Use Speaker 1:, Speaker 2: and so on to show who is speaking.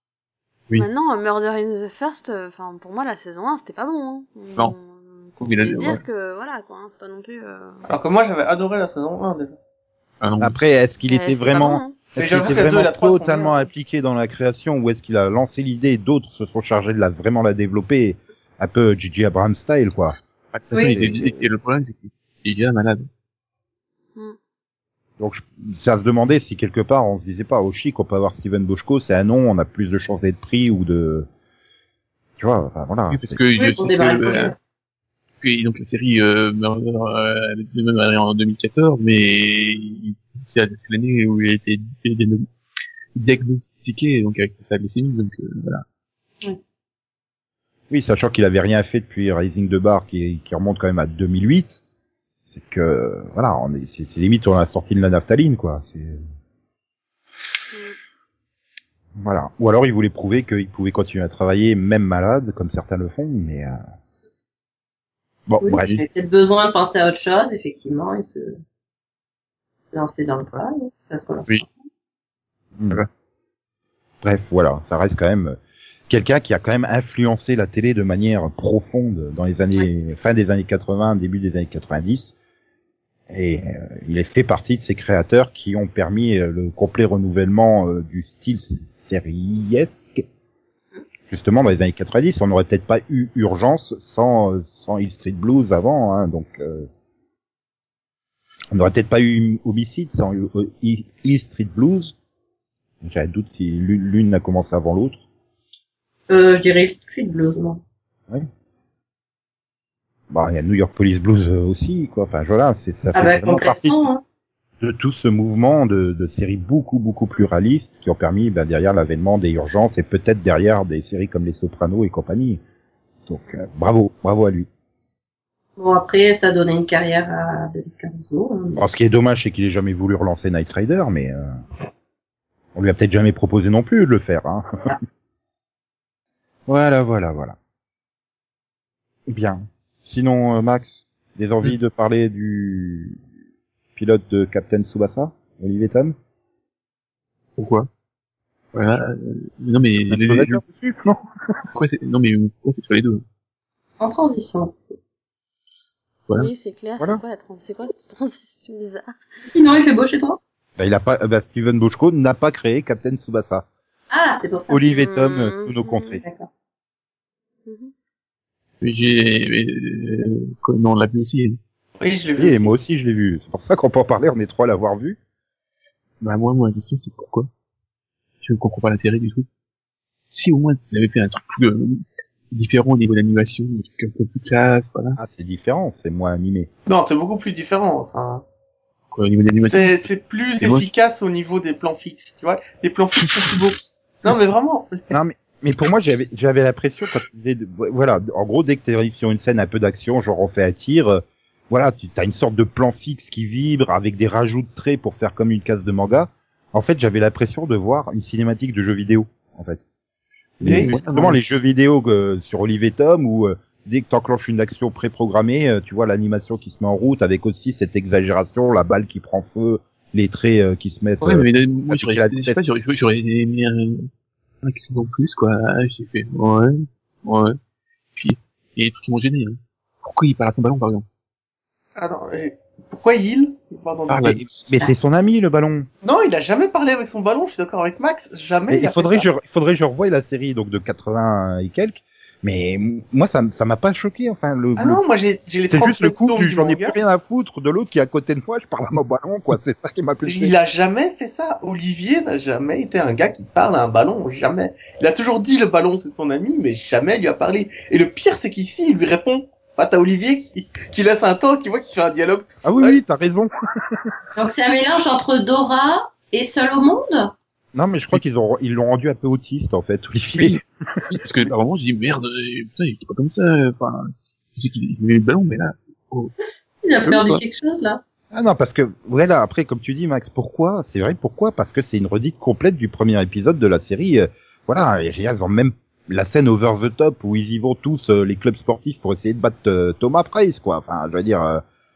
Speaker 1: Oui.
Speaker 2: maintenant, euh, Murder in the First, euh, enfin, pour moi, la saison 1, c'était pas bon, hein.
Speaker 1: Non.
Speaker 2: On
Speaker 1: Il a-
Speaker 2: peut dire
Speaker 1: ouais.
Speaker 2: que, voilà, quoi, hein, c'est pas non plus, euh...
Speaker 3: Alors que moi, j'avais adoré la saison 1 déjà.
Speaker 1: ah non,
Speaker 4: Après, est-ce qu'il
Speaker 2: euh,
Speaker 4: était
Speaker 2: c'était pas
Speaker 4: vraiment
Speaker 2: bon, hein.
Speaker 3: Mais
Speaker 4: Est-ce qu'il
Speaker 3: j'avoue
Speaker 4: était
Speaker 3: que la deux et
Speaker 4: vraiment
Speaker 3: la trois sont
Speaker 4: totalement
Speaker 3: bien.
Speaker 4: impliqué dans la création ou est-ce qu'il a lancé l'idée et d'autres se sont chargés de la vraiment la développer un peu Gigi Abrams style quoi.
Speaker 1: Ah, de toute façon,
Speaker 5: Oui.
Speaker 1: il était- et le problème, c'est qu'il est déjà malade.
Speaker 4: Donc je- c'est à se demander si quelque part on se disait pas au chic on peut avoir Steven Boschko c'est un nom on a plus de chances d'être pris ou de tu vois enfin, voilà.
Speaker 1: Oui, parce
Speaker 4: Ah, c'est-
Speaker 1: que, je
Speaker 5: Oui, pour
Speaker 1: sais
Speaker 5: démarrer le
Speaker 1: que,
Speaker 5: projet.
Speaker 1: euh, puis donc la série euh, Murder euh, elle est même arrivée en 2014, mais il- c'est la- c'est l'année où il a été dé- dé- diagnostiqué donc avec sa glycémie, donc euh, voilà.
Speaker 4: Oui, sachant qu'il avait rien fait depuis Rising de Bar qui, qui remonte quand même à 2008, c'est que voilà, on est c'est c'est limite on a sorti de la naphtaline quoi, c'est voilà. Ou alors il voulait prouver qu'il pouvait continuer à travailler même malade comme certains le font, mais euh, bon
Speaker 5: Oui,
Speaker 4: bref.
Speaker 5: il avait peut-être besoin de penser à autre chose, effectivement, et se lancer dans le travail. hein, Ça se relance.
Speaker 1: Oui.
Speaker 4: Mm. Bref, voilà, ça reste quand même euh, quelqu'un qui a quand même influencé la télé de manière profonde dans les années fin des années 80, début des années 90. Et euh, il est fait partie de ces créateurs qui ont permis euh, le complet renouvellement euh, du style sériesque. Justement, dans les années 90, on n'aurait peut-être pas eu urgence sans euh, sans Hill Street Blues avant, hein, donc. euh, on n'aurait peut-être pas eu homicide sans euh, euh, Hill Hill Street Blues. J'ai un doute si l'une l'une a commencé avant l'autre.
Speaker 5: Euh, je dirais Street Blues, moi.
Speaker 4: Bah, il y a New York Police Blues euh, aussi, quoi. Enfin, voilà, c'est ça
Speaker 5: Ah
Speaker 4: fait
Speaker 5: bah,
Speaker 4: vraiment partie
Speaker 5: complètement. Hein.
Speaker 4: de tout ce mouvement de, de séries beaucoup, beaucoup plus réalistes qui ont permis, ben, derrière l'avènement des urgences et peut-être derrière des séries comme Les Sopranos et compagnie. Donc, euh, bravo, bravo à lui.
Speaker 5: Bon, après, ça donnait une carrière à David Caruso. hein, mais-
Speaker 4: Alors, ce qui est dommage, c'est qu'il ait jamais voulu relancer Night Rider, mais euh, on lui a peut-être jamais proposé non plus de le faire. Hein. voilà, voilà, voilà. Bien. Sinon, euh, Max, des envies de parler du pilote de Captain Tsubasa, Olivier Tom
Speaker 1: Pourquoi Voilà. euh, non mais les- les-
Speaker 4: Non
Speaker 1: pourquoi c'est non mais pourquoi c'est sur les deux
Speaker 5: En transition.
Speaker 1: Voilà.
Speaker 2: Oui, c'est clair.
Speaker 4: Voilà.
Speaker 2: C'est quoi la trans- C'est quoi cette transition bizarre
Speaker 5: Sinon, il fait beau chez toi
Speaker 4: Bah, il a pas, bah, Steven Bochco n'a pas créé Captain Tsubasa.
Speaker 5: Ah, c'est pour ça.
Speaker 4: Olivier Tom, euh,
Speaker 2: Mhm.
Speaker 4: sous nos contrées.
Speaker 5: D'accord.
Speaker 1: Mais j'ai mais, euh, quoi, non on l'a vu aussi.
Speaker 3: Oui, je l'ai
Speaker 4: Oui,
Speaker 3: vu.
Speaker 4: Et moi aussi, je l'ai vu. C'est pour ça qu'on peut en parler, on est trois à l'avoir vu.
Speaker 1: Bah moi moi la question c'est pourquoi Je ne comprends pas l'intérêt du truc. Si au moins tu avais fait un truc euh, différent au niveau d'animation, un truc un peu plus classe, voilà.
Speaker 4: Ah, c'est différent, c'est moins animé.
Speaker 3: Non, c'est beaucoup plus différent. Enfin,
Speaker 1: Quoi, au niveau d'animation.
Speaker 3: c'est c'est plus
Speaker 1: C'est moche.
Speaker 3: efficace au niveau des plans fixes, tu vois. Les plans fixes sont plus beaux. Non, mais vraiment.
Speaker 4: Mais pour moi, j'avais, j'avais l'impression quand tu disais, de- voilà, en gros, dès que t'es sur une scène un peu d'action, genre on fait un tir, euh, voilà, tu as une sorte de plan fixe qui vibre avec des rajouts de traits pour faire comme une case de manga. En fait, j'avais l'impression de voir une cinématique de jeu vidéo, en fait.
Speaker 1: Mais
Speaker 4: Et
Speaker 1: voilà,
Speaker 4: justement, les jeux vidéo euh, sur Olive et Tom où euh, dès que t'enclenches une action préprogrammée, euh, tu vois l'animation qui se met en route avec aussi cette exagération, la balle qui prend feu, les traits euh, qui se mettent.
Speaker 1: Ouais,
Speaker 4: euh,
Speaker 1: mais euh, moi,
Speaker 4: avec
Speaker 1: j'aurais,
Speaker 4: la
Speaker 1: je sais pas, j'aurais, j'aurais aimé un, un truc en plus, quoi. Ah, J'ai fait, ouais, ouais. Puis, il y a des trucs qui m'ont gêné, hein. Pourquoi il parle à ton ballon, par exemple?
Speaker 3: Ah non, et pourquoi il Pardon.
Speaker 1: Ah,
Speaker 4: mais mais c'est son ami le ballon.
Speaker 3: Non, il a jamais parlé avec son ballon. Je suis d'accord avec Max. Jamais.
Speaker 4: Mais
Speaker 3: il
Speaker 4: il
Speaker 3: a fait
Speaker 4: faudrait,
Speaker 3: ça.
Speaker 4: que je, il faudrait que je revoie la série donc de 80 et quelques. Mais m- moi, ça, m- ça m'a pas choqué. Enfin, le,
Speaker 3: Ah
Speaker 4: le-
Speaker 3: non, moi j'ai j'ai les
Speaker 4: c'est
Speaker 3: 37
Speaker 4: juste le coup
Speaker 3: tomes
Speaker 4: du j'en ai plus
Speaker 3: manga.
Speaker 4: rien à foutre de l'autre qui est à côté de moi. Je parle à mon ballon, quoi. C'est ça qui m'a plus.
Speaker 3: Il a jamais fait ça. Olivier n'a jamais été un gars qui parle à un ballon, jamais. Il a toujours dit le ballon c'est son ami, mais jamais il lui a parlé. Et le pire c'est qu'ici il lui répond. Bah t'as Olivier qui, qui laisse un temps, qui voit qu'il fait un dialogue. tout
Speaker 4: Ah oui,
Speaker 3: seul.
Speaker 4: oui, t'as raison.
Speaker 5: Donc, c'est un mélange entre Dora et Seul au Monde
Speaker 4: Non, mais je crois qu'ils ont, ils l'ont rendu un peu autiste en fait, Olivier.
Speaker 1: Oui, parce que, à un moment, j'ai dit, merde, euh, putain, il était pas comme ça, enfin, je sais qu'il aimait le ballon, mais là,
Speaker 5: Il a
Speaker 1: Ah Oui,
Speaker 5: perdu
Speaker 1: quoi.
Speaker 5: quelque chose, là.
Speaker 4: Ah non, parce que voilà. Après, comme tu dis, Max, pourquoi C'est vrai, pourquoi Parce que c'est une redite complète du premier épisode de la série. euh, Voilà, et je veux dire, ils ont même la scène over the top où ils y vont tous euh, les clubs sportifs pour essayer de battre euh, Thomas Price, quoi. Enfin, je veux dire, euh,